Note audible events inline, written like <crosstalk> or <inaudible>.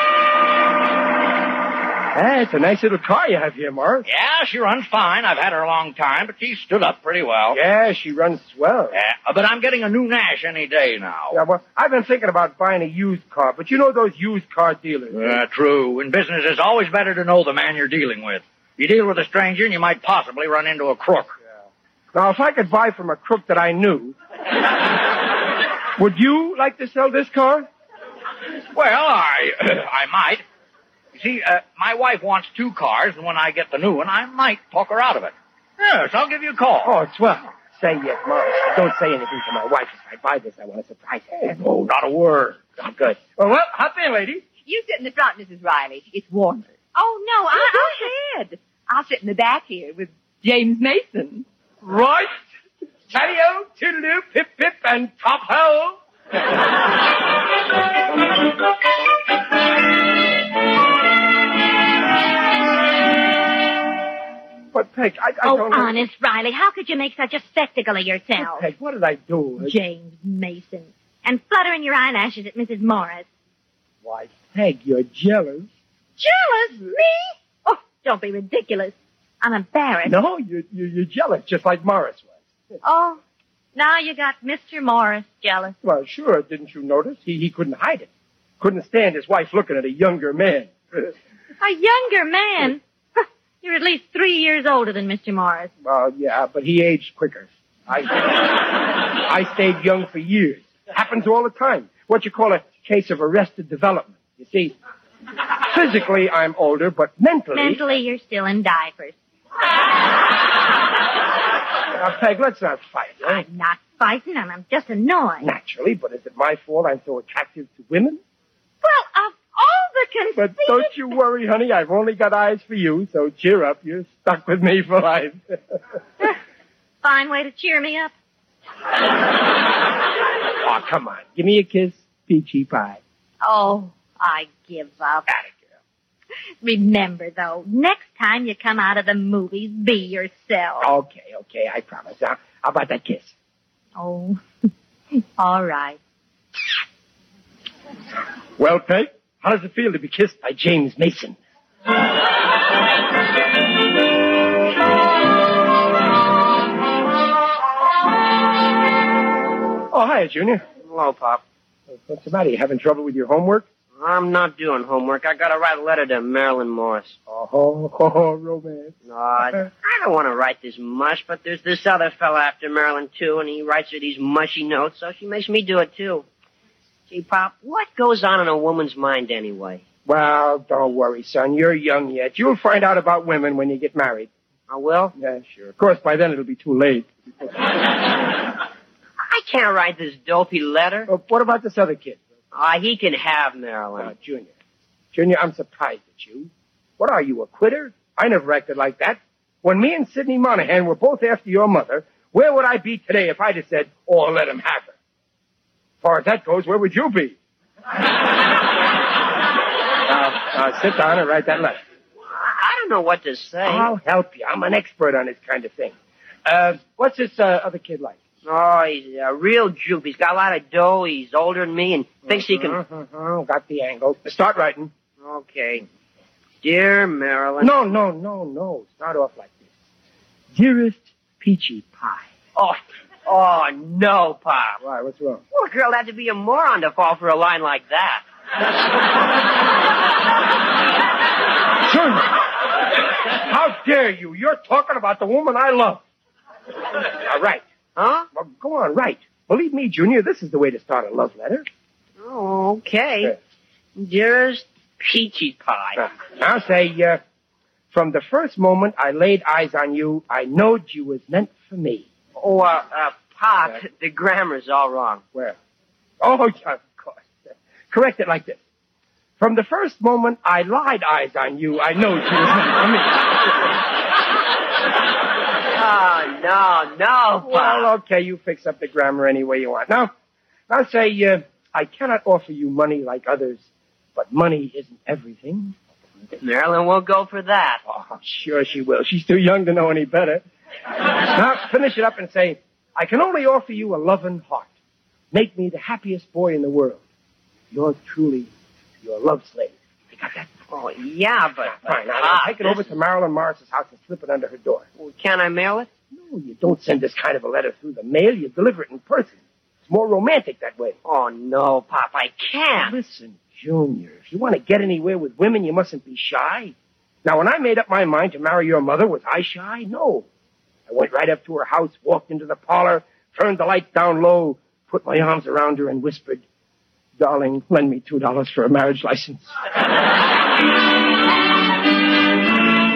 Ah, it's a nice little car you have here, Morris. Yeah, she runs fine. I've had her a long time, but she stood up pretty well. Yeah, she runs swell. Yeah, but I'm getting a new Nash any day now. Yeah, well, I've been thinking about buying a used car, but you know those used car dealers. Uh, true. In business, it's always better to know the man you're dealing with. You deal with a stranger, and you might possibly run into a crook. Now, if I could buy from a crook that I knew, would you like to sell this car? Well, I <clears throat> I might. You see, uh, my wife wants two cars, and when I get the new one, I might talk her out of it. Yes, I'll give you a call. Oh, it's well. Say yes, Morris. Don't say anything to my wife. If I buy this, I want to surprise her. Oh, not a word. I'm good. Well, well, hop in, lady. You sit in the front, Mrs. Riley. It's warmer. Oh, no, I, go I ahead. I'll sit in the back here with James Mason. Right. Patio, toodaloo, pip pip, and top hole. But Peg, I, I oh, don't. know- honest, Riley, how could you make such a spectacle of yourself? Peg, what did I do? James Mason. And fluttering your eyelashes at Mrs. Morris. Why, Peg, you're jealous. Jealous? Me? Oh, don't be ridiculous. I'm embarrassed. No, you, you, you're jealous, just like Morris was. Oh, Now you got Mr. Morris jealous. Well, sure, didn't you notice? He, he couldn't hide it. Couldn't stand his wife looking at a younger man. <laughs> A younger man? <laughs> Huh, You're at least three years older than Mr. Morris. Well, yeah, but he aged quicker. I, I stayed young for years. Happens all the time. What you call a case of arrested development. You see, physically I'm older, but mentally. Mentally, you're still <laughs> in diapers. Now, Peg, let's not fight. eh? I'm not fighting them. I'm just annoyed. Naturally, but is it my fault I'm so attractive to women? Well, of all the <laughs> But don't you worry, honey. I've only got eyes for you, so cheer up. You're stuck with me for life. <laughs> Fine way to cheer me up. oh, come on. Give me a kiss, peachy pie. Oh, I give up. Remember, though, next time you come out of the movies, be yourself. Okay, okay, I promise. Now, how about that kiss? Oh, <laughs> all right. Well, Peg, how does it feel to be kissed by James Mason? Oh, Oh, hi, Junior. Hello, Pop. What's the matter? You having trouble with your homework? I'm not doing homework. I gotta write a letter to Marilyn Morris. Oh, <laughs> oh romance. No, I, I don't want to write this mush, but there's this other fella after Marilyn too, and he writes her these mushy notes, so she makes me do it too. Gee, Pop, what goes on in a woman's mind anyway? Well, don't worry, son. You're young yet. You'll find out about women when you get married. I Uh, will. Yeah, sure. Of course, by then it'll be too late. <laughs> I can't write this dopey letter. what about this other kid? Ah, he can have Marilyn. Now, Junior. Junior, I'm surprised at you. What are you, a quitter? I never acted like that. When me and Sidney Monahan were both after your mother, where would I be today if I'd have said, oh, let him have her? As far as that goes, where would you be? now, now, Uh, sit down and write that letter. I don't know what to say. I'll help you. I'm an expert on this kind of thing. Uh, what's this uh, other kid like? Oh, he's a real jupe. He's got a lot of dough. He's older than me and thinks he can. Uh-huh, got the angle. Start writing. Okay. Dear Marilyn. No, no, no, no. Start off like this. Dearest Peachy Pie. Oh, oh no, Pop. Why, what's wrong? Well, a girl had to be a moron to fall for a line like that. Junior! How dare you? You're talking about the woman I love. All right. Huh? Well, go on, right. Believe me, Junior, this is the way to start a love letter. Oh, okay. Dearest Peachy Pie. Now say, uh, from the first moment I laid eyes on you, I knowed you was meant for me. Oh, uh, uh, Pop, the grammar's all wrong. Where? Oh, <laughs> yeah, of course. Correct it like this. From the first moment I lied eyes on you, I know you <laughs> Oh, no, no, Pop. Well, okay, you fix up the grammar any way you want. Now, now say, uh, I cannot offer you money like others, but money isn't everything. Marilyn won't go for that. Oh, sure she will. She's too young to know any better. now, finish it up and say, I can only offer you a loving heart. Make me the happiest boy in the world. You're truly your love slave. I got that. Oh, yeah, but. but Fine, now, now Pop, take it over Ah, this- to Marilyn Morris's house and slip it under her door. Can I mail it? No, you don't send this kind of a letter through the mail. You deliver it in person. It's more romantic that way. Oh, no, Pop, I can't. Listen, Junior, if you want to get anywhere with women, you mustn't be shy. Now, when I made up my mind to marry your mother, was I shy? No. I went right up to her house, walked into the parlor, turned the lights down low, put my arms around her, and whispered, Darling, lend me $2 for a marriage license.